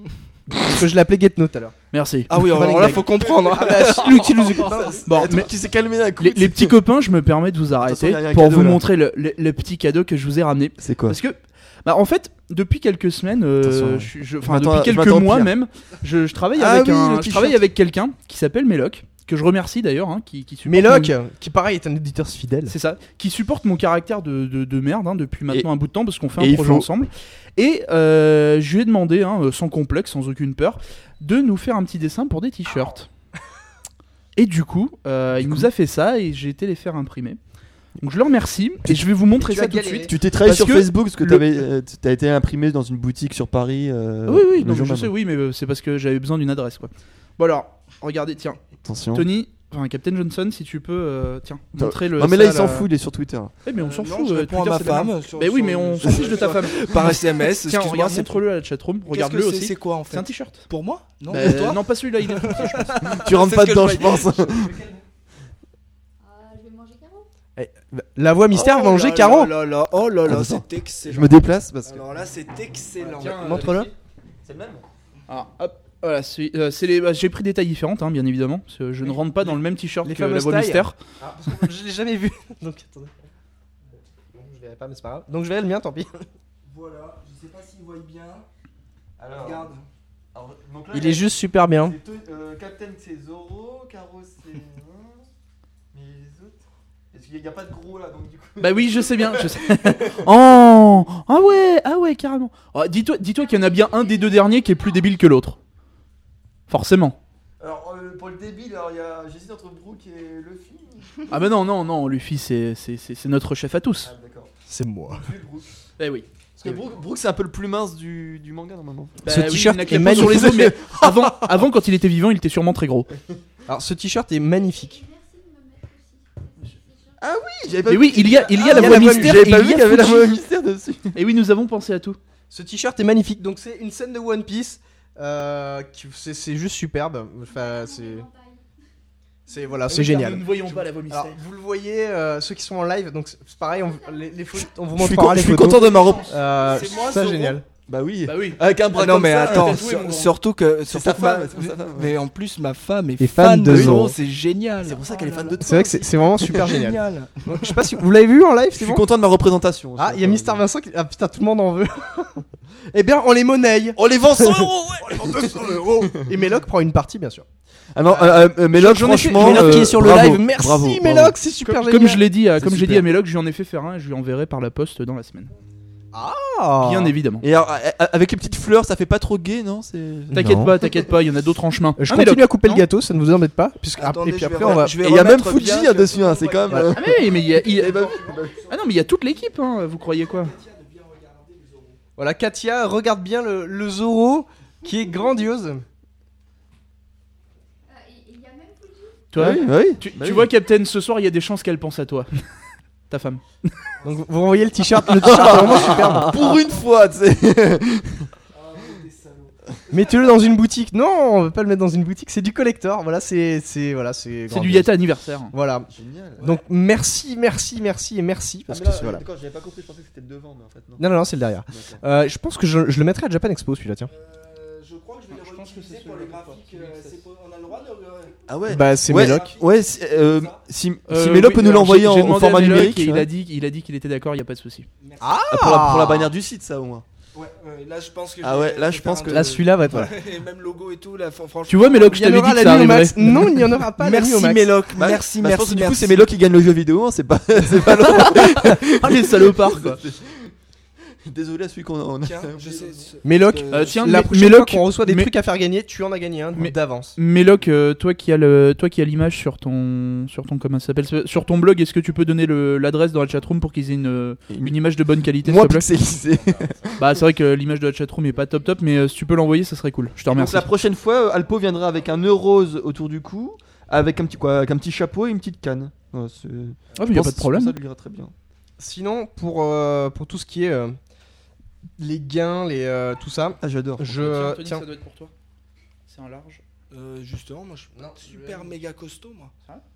Parce que je l'appelais Getno tout à l'heure. Merci. Ah oui, Faut pas alors les là gags. faut comprendre. hein. Nous qui nous écoutons. Bon mais qui s'est calmé d'un coup. les, les petits copains je me permets de vous façon, il arrêter y a un pour cadeau, vous là. montrer le, le- le petit cadeau que je vous ai ramené C'est quoi parce que bah en fait depuis quelques semaines euh, Attention. je suis- je- enfin Je m'attends depuis à- je quelques m'attends au mois pire. même je, je travaille Ah avec oui, un le je travaille t-shirt. avec quelqu'un qui s'appelle Méloc que je remercie d'ailleurs hein, qui qui supporte mon- Méloc, qui pareil est un auditeur fidèle. C'est ça, qui supporte mon caractère de, de- de merde hein, depuis maintenant un bout de temps parce qu'on fait et un il projet faut. ensemble. Et euh, je lui ai demandé, hein, euh, sans complexe, sans aucune peur, de nous faire un petit dessin pour des t-shirts. Ah. Et du coup, euh, il nous a fait ça et j'ai été les faire imprimer. Donc je le remercie et je vais vous montrer Tu ça as tout de galéré. suite. Tu t'es trahi Parce sur que Facebook parce que le- t'avais, euh, t- t'as été imprimé dans une boutique sur Paris. euh, oui, oui, le non, mais jour je même. sais, oui, mais euh, c'est parce que j'avais besoin d'une adresse. quoi. Bon alors, regardez, tiens, Attention. Tony, enfin Captain Johnson, si tu peux, euh, tiens, montrer le. Non, mais là, ça, il s'en fout, il est sur Twitter. Eh, mais on s'en Euh, non, fout, je euh, réponds à Twitter, ma c'est de la merde. femme sur- Bah oui, sur- mais on sur- s'en fiche de ta femme. par SMS. Tiens, excuse-moi, regarde, c'est- montre-le à la chatroom, Qu'est-ce que regarde-le c'est- aussi. C'est quoi en C'est un fait t-shirt. Pour moi Non, Bah, pour toi non, pas celui-là, il est trop petit, je pense. Tu rentres C'est pas ce que dedans, je je pense. Ah, je vais manger carreau. La voix mystère va Oh manger là Caro. là là, Oh là là, Attends, c'est Je excellent. me déplace parce que. Alors là, c'est excellent. Montre-le. Ah, hop. Voilà, c'est euh, c'est les- bah, j'ai pris des tailles différentes, hein, bien évidemment. parce que je ne rentre pas dans le même t-shirt les que la fameuses voix tailles. mystère. Ah, parce que je l'ai jamais vu. Donc attendez. Bon, je verrai pas, mais c'est pas grave. Donc je verrai le mien, tant pis. Voilà, je sais pas s'ils voient bien. Alors, Regarde. alors, Euh, donc là, Il est juste super hein. bien. c'est To- euh, Captain c'est Zoro, Caro c'est. hein, Mais les autres. Parce qu'il n'y a pas de gros là, donc du coup. Bah oui, je sais bien. Je sais. oh, ah ouais, ah ouais, carrément. Oh, Dis-toi dis qu'il y en a bien un des deux derniers qui est plus débile que l'autre. Forcément. Alors euh, pour le débile, alors il y a. J'hésite entre Brooke et Luffy. Ah bah non, non, non, Luffy, c'est c'est- c'est- c'est notre chef à tous. Ah d'accord. C'est moi. Tu es Brooke. Bah oui. Parce que Brooke, Brooke, c'est un peu le plus mince du, du manga normalement. Bah Ce oui, t-shirt il n'a que est la peau sur les os, mais magnifique. avant, avant, quand il était vivant, il était sûrement très gros. Alors ce t-shirt est magnifique. J'avais Mais oui, il y a, il y a Ah, la voix mystère. J'avais et pas il vu y a qu'il y avait la Fuji. voix mystère dessus. Et oui, nous avons pensé à tout. Ce t-shirt est magnifique. Donc c'est une scène de One Piece. euh, qui- c'est- c'est juste superbe. Enfin, c'est. C'est voilà, Ah, c'est génial. Nous ne voyons pas la voix Alors, mystère. vous le voyez, euh, ceux qui sont en live, donc c'est c'est pareil, on, les, les photos- on vous Je suis, montrera les photos. content de ma robe. Euh, C'est moi, ça Zoro. génial. Bah oui. Bah oui. Avec un bras Ah non comme mais ça, euh, attends, t'as tout et sur- mon grand. surtout que surtout sa que ma- femme, c'est pour sa femme, ouais. mais en plus ma femme est, Et fan fan de de Zoro, Zoro. c'est génial. Ah C'est pour ça qu'elle est fan de toi. C'est vrai que c'est c'est vraiment super génial. Donc, je sais pas si vous l'avez vu en live, Je c'est suis bon content de ma représentation. Ah, Ça, il y a euh, Mister Vincent qui. Ah putain, tout le monde en veut. eh bien, on les monnaie. On Oh, les vend 100 euros, ouais Ah, Et Meloc prend une partie, bien sûr. Ah non, euh, euh, Méloc, J'en ai fait- franchement. Méloc qui euh, est sur bravo, le live. Merci bravo, bravo. Méloc, c'est super Comme, génial. comme je l'ai dit, à- C'est comme j'ai super. dit à Méloc, je lui en ai fait faire un et je lui enverrai par la poste dans la semaine. Ah. Bien évidemment. Et alors, euh, avec les petites fleurs, ça fait pas trop gay, non C'est. T'inquiète Non. pas, t'inquiète pas, il y en a d'autres en chemin. Je Ah, Hein, continue Méloc à couper le Non gâteau, ça ne vous embête pas. Puisque, et puis après, on va. Et il y a même Fuji hein, dessus, hein, c'est quand même. euh, Ah mais, mais il y a, il y a- eh ben, ah non mais il y a toute l'équipe, hein, vous croyez quoi Voilà, Katia, regarde bien le, le Zoro qui est grandiose. Euh, Il y a même Fuji. Toi, oui, oui. tu, Bah oui. tu vois Captain, ce soir il y a des chances qu'elle pense à toi, ta femme. Donc, vous voyez le t-shirt, le t-shirt est vraiment superbe. Pour une fois, tu sais. Ah, Mettez-le dans une boutique. Non, on veut pas le mettre dans une boutique, c'est du collector. Voilà, c'est. C'est voilà, c'est C'est du grandiose. Yata anniversaire. Voilà. Génial. Donc, merci, merci, merci et merci. Ah, Parce que c'est- voilà. D'accord, j'avais pas compris, je pensais que c'était devant, mais en fait, Non, non, non, c'est le derrière. Euh, je pense que je, je le mettrai à Japan Expo celui-là, tiens. Euh, Je crois que je vais le Je pense que c'est reutiliser pour celui-là, les graphiques, euh, c'est c'est- On a le droit de Ah ouais Bah, c'est ouais, Meloc. Ouais, si, euh, si, si Euh, Méloc oui, peut nous alors, l'envoyer j'ai- j'ai en, demandé à format Méloc numérique. et il ouais. a dit, il a dit qu'il était d'accord, il y a pas de souci. Ah, pour, la, pour la bannière du site, ça, au moins. là je pense que Ah ouais, là, je pense que- Là, celui-là va être. Voilà. Et même logo et tout là fran- franchement. Tu vois Méloc, Il je y en t'avais dit aura que la ça nuit au arriverait. max. Non, il n'y en aura pas la nuit au Merci max. Méloc, Bah, merci bah, je pense merci que du coup, merci. c'est Méloc qui gagne le jeu vidéo, hein, c'est pas. c'est pas Ah les salopards quoi. Désolé à celui qu'on on a. Tiens, je sais ce- Méloc, euh, Euh, tiens, la Mé- prochaine Méloc, fois qu'on reçoit des Mé- trucs à faire gagner, tu en as gagné un Mais- d'avance. Méloc, euh, toi qui as le, toi qui as l'image sur ton, sur ton comment ça s'appelle, sur ton blog, est-ce que tu peux donner le- l'adresse dans la chatroom pour qu'ils aient une, une image de bonne qualité Moi, s'il te plaît pixelisé. Bah c'est vrai que l'image de la chatroom est pas top top, mais euh, si tu peux l'envoyer, ça serait cool. Je te Donc remercie. la prochaine fois, euh, Alpo viendra avec un neurose autour du cou, avec un petit quoi, avec un petit chapeau et une petite canne. Ouais, c'est- Ah, je mais y a pense pas que de problème. Ça lui ira très bien. Sinon, pour, euh, pour tout ce qui est euh, les gains, les, euh, tout ça, Ah, j'adore. je. Tiens, doit être pour toi. C'est un large. Euh, justement, moi je suis Non, super je- méga costaud moi. Ah.